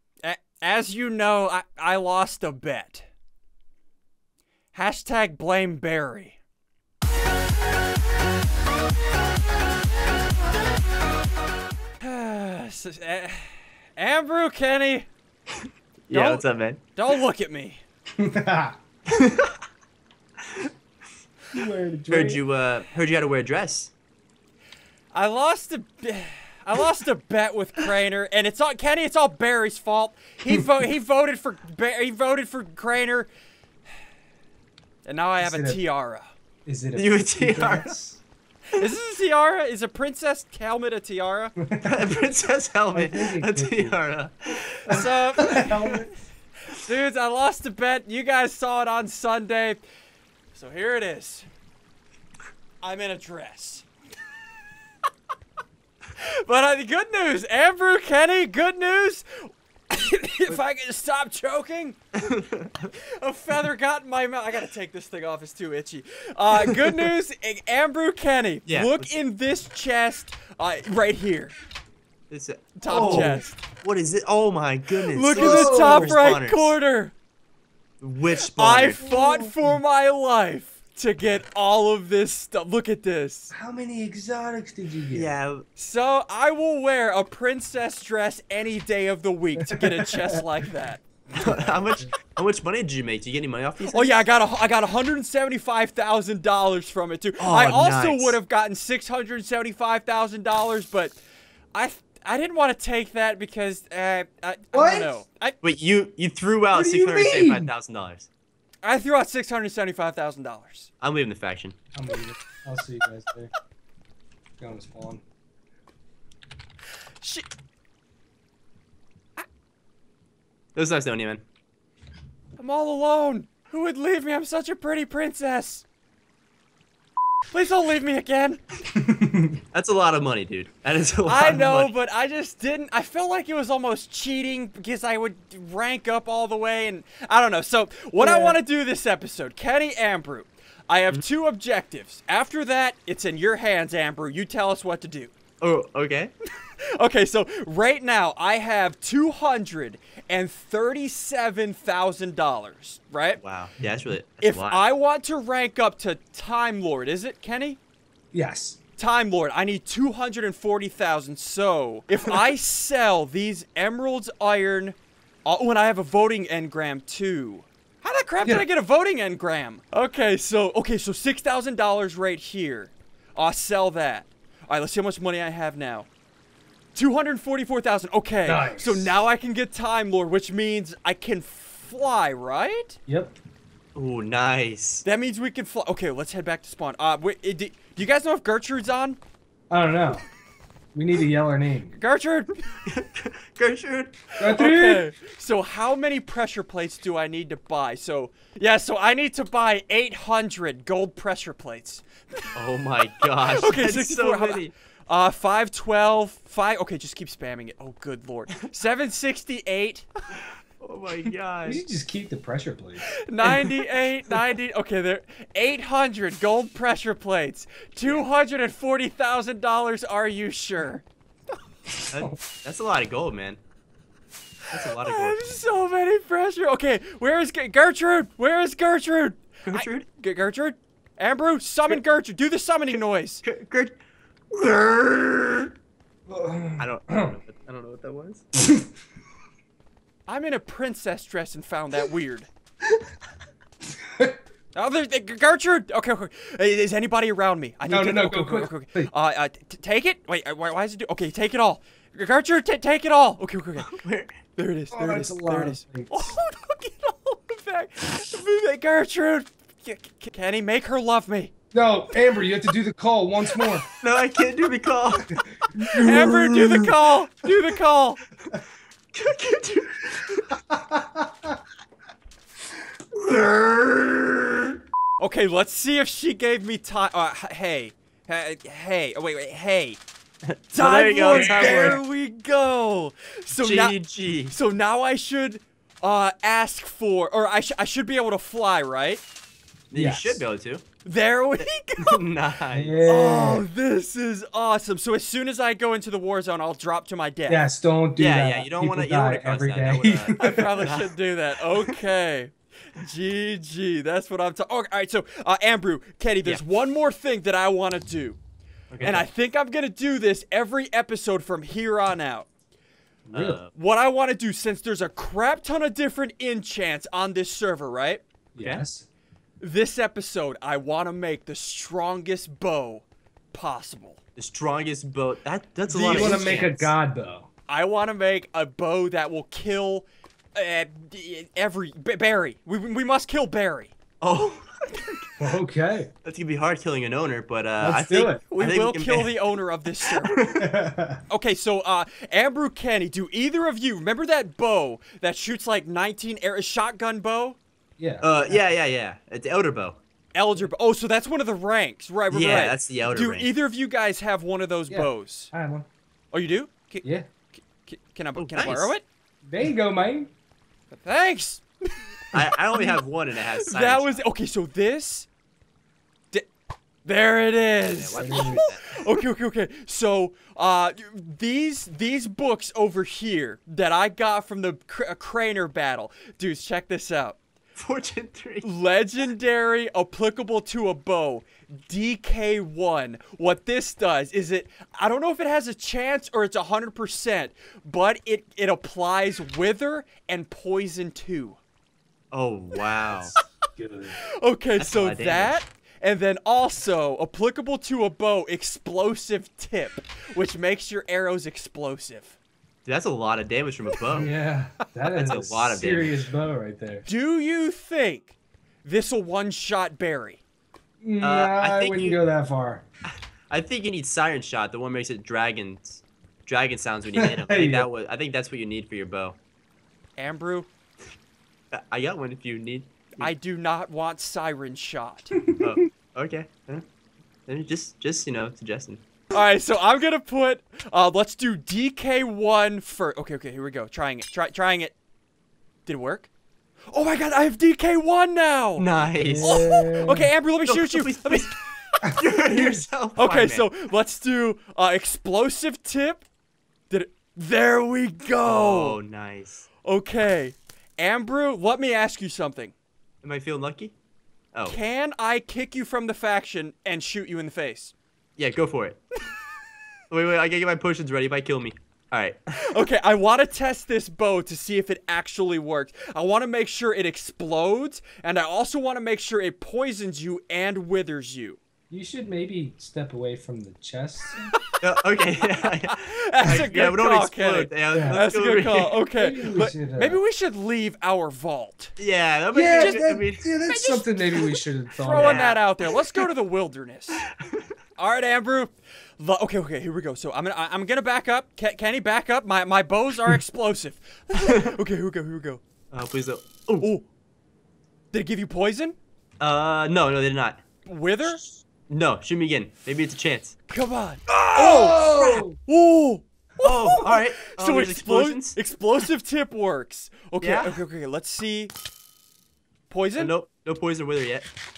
A- as you know, I, I lost a bet. Hashtag blame Barry. S- uh, Ambrew Kenny, Yeah, Don't- what's up, man? don't look at me. You Heard you uh heard you had to wear a dress. I lost a, I lost a bet with Crainer, and it's all Kenny. It's all Barry's fault. He vo- he voted for Ba- he voted for Crainer, and now I have a Is it a- tiara. Is it a You a tiara? Is this a tiara? Is a princess helmet a tiara? a princess helmet, a it could be. tiara. So, Helmet? dudes, I lost a bet. You guys saw it on Sunday, so here it is. I'm in a dress. But uh, the good news, Ambrew Kenny, good news. if I can stop choking, a feather got in my mouth. I gotta take this thing off; it's too itchy. Uh, good news, Ambrew Kenny. Yeah, look what's- in this chest, uh, right here, It's a, top oh, chest. What is it? Oh my goodness. Look at Those the top right corner. Which I fought for my life to get all of this stuff. Look at this. How many exotics did you get? yeah. So I will wear a princess dress any day of the week to get a chest like that. how much how much money did you make? Did you get any money off these? Oh yeah, I got a, I got 175 thousand dollars from it too. Oh, I also nice. would have gotten 675 thousand dollars, but I I didn't want to take that because uh, I, I don't know. I Wait, you you threw out What do six you hundred seventy-five thousand dollars. I threw out 675 thousand dollars. I'm leaving the faction. I'm leaving. I'll see you guys there. Going to spawn. Shit. It was nice knowing you, man. I'm all alone. Who would leave me? I'm such a pretty princess. Please don't leave me again. That's a lot of money, dude. That is a lot. I know, but I just didn't. I felt like it was almost cheating because I would rank up all the way, and I don't know. So, what I want to do this episode, Kenny Ambrew, I have mm-hmm. two objectives. After that, it's in your hands, Ambrew. You tell us what to do. Oh, okay. Okay, so right now I have two hundred and thirty-seven thousand dollars. Right? Wow. Yeah, that's really. That's If a lot. I want to rank up to Time Lord, is it Kenny? Yes. Time Lord, I need 240,000. So, if I sell these emeralds, iron, uh, oh, and I have a voting engram too. How the crap did I get a voting engram? Okay, so okay, so six thousand dollars right here. I'll sell that. All right, let's see how much money I have now. Two hundred forty-four thousand. Okay, Nice. so now I can get Time Lord, which means I can fly, right? Yep. Ooh, nice. That means we can fly. Okay, let's head back to spawn. Uh, wait, eh, do, do you guys know if Gertrude's on? I don't know. We need to yell her name. Gertrude. Gertrude. Okay. So how many pressure plates do I need to buy? So yeah, so I need to buy 800 gold pressure plates. Oh my gosh. Okay, that's 64. so how many. uh, 512, 5. Okay, just keep spamming it. Oh, good lord. 768, Oh my We gosh. should just keep the pressure plate. 98, 90. Okay, there. 800 gold pressure plates. $240,000. Are you sure? That- that's a lot of gold, man. That's a lot of gold. have so many pressure. Okay, where is G- Gertrude? Where is Gertrude? Gertrude. G- Gertrude? Ambrew, summon Gertrude. Do the summoning noise. Ger- Gert. I don't. I don't, know what, I don't know what that was. I'm in a princess dress and found that weird. Oh, there's uh, Gertrude. Okay, okay. Is anybody around me? I No, to no, get- no, okay, go okay, quick, okay, okay. Uh, uh, t- take it. Wait, uh, why, why is it do? Okay, take it all. Gertrude, t- take it all. Okay, okay, okay. There it is. Oh, There it that's is. a There lot it of is. things. Oh, look at all of that. Gertrude. C- C- Kenny, make her love me. No, Amber, you have to do the call once more. No, I can't do the call. Amber, do the call. Do the call. I can't do. Okay, let's see if she gave me time. Uh, hey, hey, hey. Oh, wait, wait, hey. You go, Lord, Time there we go. So now, so now I should uh ask for, or I, sh- I should be able to fly, right? You should Yes. be able to. There we go. nice. Yeah. Oh, this is awesome. So as soon as I go into the war zone, I'll drop to my death. Yes, don't do Yeah, that. yeah, you don't wanna- you don't wanna die cause every that. That day. would, I probably should do that. Okay. GG. That's what I'm talking. all right. So, uh, Ambrew, Kenny, there's Yeah. one more thing that I want to do, Okay. and I think I'm gonna do this every episode from here on out. Really? Uh, What I want to do, since there's a crap ton of different enchants on this server, right? yes. This episode, I want to make the strongest bow possible. the strongest bow. That that's a Do lot you want to make a god bow? I want to make a bow that will kill uh, every B- Barry. We, we must kill Barry. Oh, Okay. that's gonna be hard killing an owner, but uh, Let's I do think it. We I think will can kill the owner of this server. okay, so uh, Ambrew Kenny, do either of you remember that bow that shoots like 19 air shotgun bow? Yeah. Uh, yeah, yeah, yeah. It's elder bow. Elder. bow. Oh, so that's one of the ranks, right? right Yeah, right. that's the elder Do rank. either of you guys have one of those Yeah. bows? I have one. Oh, you do? Can, Yeah. can, can I Oh, can I borrow it? There you go, man. Thanks. I, I only have one, and it has. that silence. was okay. So this. There it is. Yeah, is. why did you do that? okay, okay, okay. So, uh, these these books over here that I got from the Cr- Crainer battle, dudes, check this out. Fortune three. Legendary, applicable to a bow, DK1. What this does is it. I don't know if it has a chance or it's hundred percent, but it it applies wither and poison too. Oh wow. Good. Okay, That's so lot damage. that, and then also applicable to a bow, explosive tip, which makes your arrows explosive. Dude, that's a lot of damage from a bow. Yeah. That is That's a lot of damage. serious bow right there. Do you think this will one-shot Barry? Nah, uh, I I, think wouldn't you- go that far. I think you need siren shot. The one makes it dragons, dragon sounds when you hit him. I think Yeah. that was. I think that's what you need for your bow. Ambrew, I- uh, I got one if you need. I do not want siren shot. Oh, okay. Huh? Just, just you know, suggesting. All right, so I'm gonna put. Uh, let's do DK1 first. Okay, okay, here we go. Trying it. Try, trying it. Did it work? Oh my God, I have DK1 now. Nice. Yeah. Okay, Amber, let me No, shoot you. please, Let me-. You're yourself. Okay, so let's do uh, explosive tip. Did it? There we go. Oh, nice. Okay, Ambrew, let me ask you something. Am I feeling lucky? Oh, Can I kick you from the faction and shoot you in the face? Yeah, go for it. wait, wait, I gotta get my potions ready. If I kill me. All right. Okay, I want to test this bow to see if it actually works. I want to make sure it explodes, and I also want to make sure it poisons you and withers you. You should maybe step away from the chest. Uh, okay. yeah, That's a good yeah, we don't call, explode. Yeah, Yeah. That's a good call. here. Okay, Maybe we should, uh, maybe we should leave our vault. Yeah, that might yeah, be, that, I mean, yeah, that's something maybe we should have thought Throwing of. that out there. Let's go to the wilderness. All right, Ambrew. Lo- Okay, okay, here we go. So I'm gonna I- I'm gonna back up. Ke- Kenny, back up. My my bows are explosive. okay, here we go. Here we go. oh, please don't. Oh, Oh, did it give you poison? uh, no, no, they did not. Wither? No, shoot me again. Maybe it's a chance. Come on. Oh! Oh. Oh, all right. Oh, So there's explosions. Explosive tip works. Okay, Yeah. okay, okay. Let's see. Uh, Poison. no, no poison wither yet.